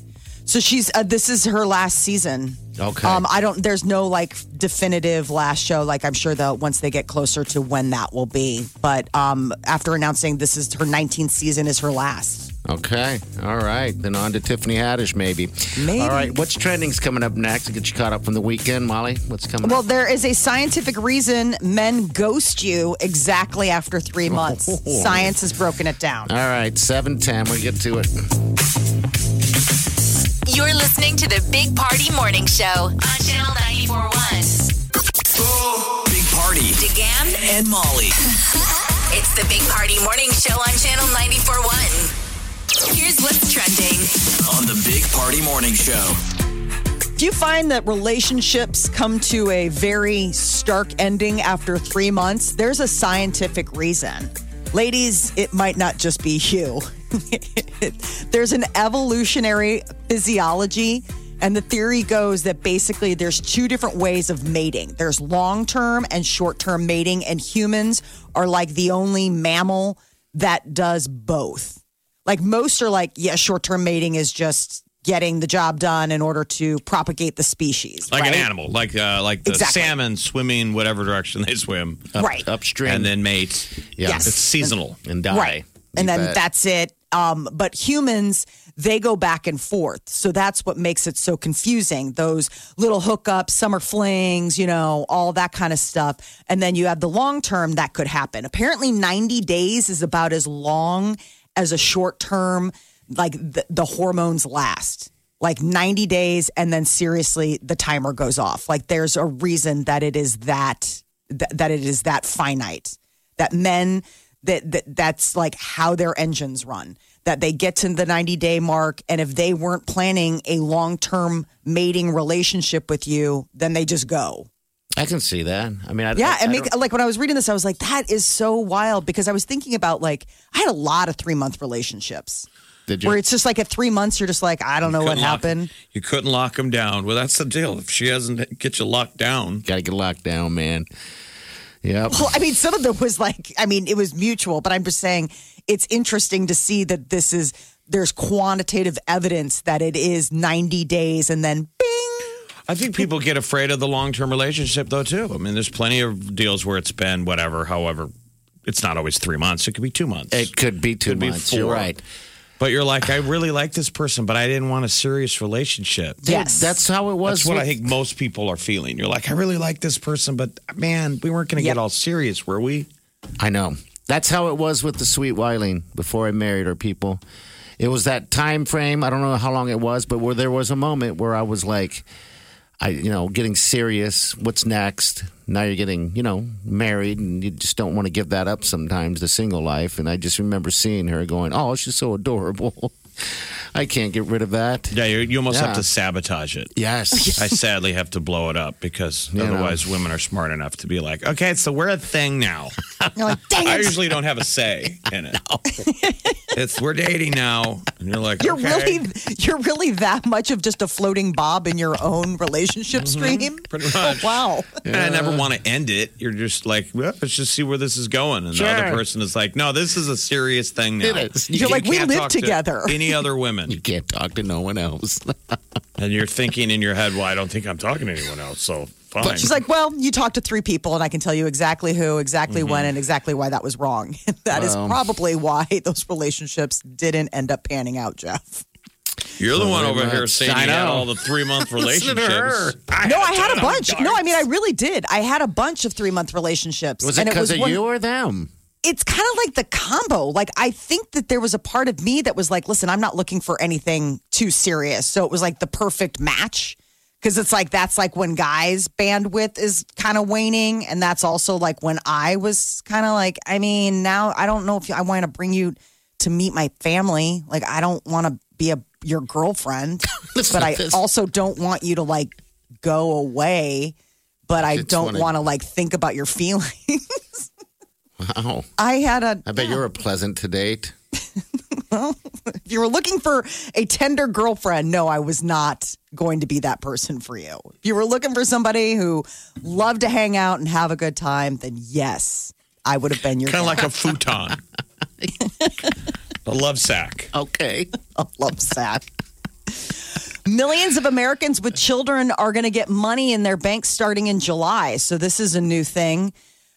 she's uh, this is her last season. Okay. Um, I don't. There's no like definitive last show. Like I'm sure that once they get closer to when that will be, but um, after announcing this is her 19th season is her last. Okay. All right. Then on to Tiffany Haddish, maybe. Maybe. All right. What's trending's coming up next to get you caught up from the weekend, Molly? What's coming Well, up? there is a scientific reason men ghost you exactly after three months. Science has broken it down. All right. 710. We'll get to it. You're listening to the Big Party Morning Show on Channel 941. Big Party DeGan, and Molly. it's the Big Party Morning Show on Channel 941. Here's what's trending. on the Big Party Morning Show. Do you find that relationships come to a very stark ending after three months? There's a scientific reason. Ladies, it might not just be you. there's an evolutionary physiology, and the theory goes that basically there's two different ways of mating there's long term and short term mating, and humans are like the only mammal that does both like most are like yeah short term mating is just getting the job done in order to propagate the species Like right? an animal, like uh, like the Exactly. salmon swimming whatever direction they swim, right Upstream. and then mate. Yeah. Yes. It's seasonal. And die. right and You then bet. that's it um, but humans they go back and forth so that's what makes it so confusing those little hookups summer flings you know all that kind of stuff and then you have the long term that could happen apparently 90 days is about as long as a short term like the, the hormones last like 90 days and then seriously the timer goes off like there's a reason that it is that th- that it is that finite that men that, that that's like how their engines run that they get to the 90 day mark and if they weren't planning a long-term mating relationship with you then they just go I can see that. I mean, I, yeah, I, and I make don't- like when I was reading this, I was like, "That is so wild." Because I was thinking about like I had a lot of three month relationships Did you? where it's just like at three months you're just like, I don't know what Couldn't lock- happened. You couldn't lock him down. Well, that's the deal. If she doesn't get you locked down, Got to get locked down, man. Yep. Well, I mean, some of them was like, I mean, it was mutual, but I'm just saying it's interesting to see that this is there's quantitative evidence that it is 90 days and then bing. I think people get afraid of the long term relationship, though, too. I mean, there's plenty of deals where it's been whatever, however, it's not always three months. It could be two months. It could be two Could be months. You're four. right. but you're like, I really like this person, but I didn't want a serious relationship. Yes, That's how it was. That's what I with- think most people are feeling. You're like, I really like this person, but man, we weren't going to Yep. get all serious, were we? I know. That's how it was with the sweet Wileen before I married her people. It was that time frame. I don't know how long it was, but where there was a moment where I was like, I you know, getting serious. What's next? Now you're getting, you know, married and you just don't want to give that up sometimes, the single life. And I just remember seeing her going, Oh, she's so adorable. I can't get rid of that. Yeah, you, you almost Yeah. have to sabotage it. Yes. I sadly have to blow it up because know. otherwise women are smart enough to be like, okay, so we're a thing now. you're like, dang I it. usually don't have a say in it. It's we're dating now, and you're like, You're okay, really, you're really that much of just a floating bob in your own relationship stream. Mm-hmm. pretty much. Wow. And I never want to end it. You're just like, well, let's just see where this is going. And the other Sure. person is like, no, this is a serious thing now. It is. You You're like, we can't live talk to together. any other women, You can't talk to no one else. and you're thinking in your head, well, I don't think I'm talking to anyone else, so fine. She's like, well, you talked to three people, and I can tell you exactly who, exactly when, Mm-hmm. and exactly why that was wrong. That is probably why those relationships didn't end up panning out, Jeff. you're the one very over here much. saying I you had know. all the three month Listen relationships. to her. No, I had a bunch. No, I mean, I really did. I had a bunch of three month relationships. Was it and because was of one- you or them? It's kind of like the combo. Like, I think that there was a part of me that was like, listen, I'm not looking for anything too serious. So it was like the perfect match. Cause it's like, that's like when guys' bandwidth is kind of waning. And that's also like when I was kind of like, I mean, now I don't know if I want to bring you to meet my family. Like, I don't want to be a your girlfriend, Listen but to I this. also don't want you to like go away. But I Just don't wanna- want to like think about your feelings. Wow. I had a. I bet you're a pleasant to date. If you were looking for a tender girlfriend, no, I was not going to be that person for you. If you were looking for somebody who loved to hang out and have a good time, then yes, I would have been your Kind of gal. like a futon, a love sack. Okay. a love sack. Millions of Americans with children are going to get money in their banks starting in July. So this is a new thing.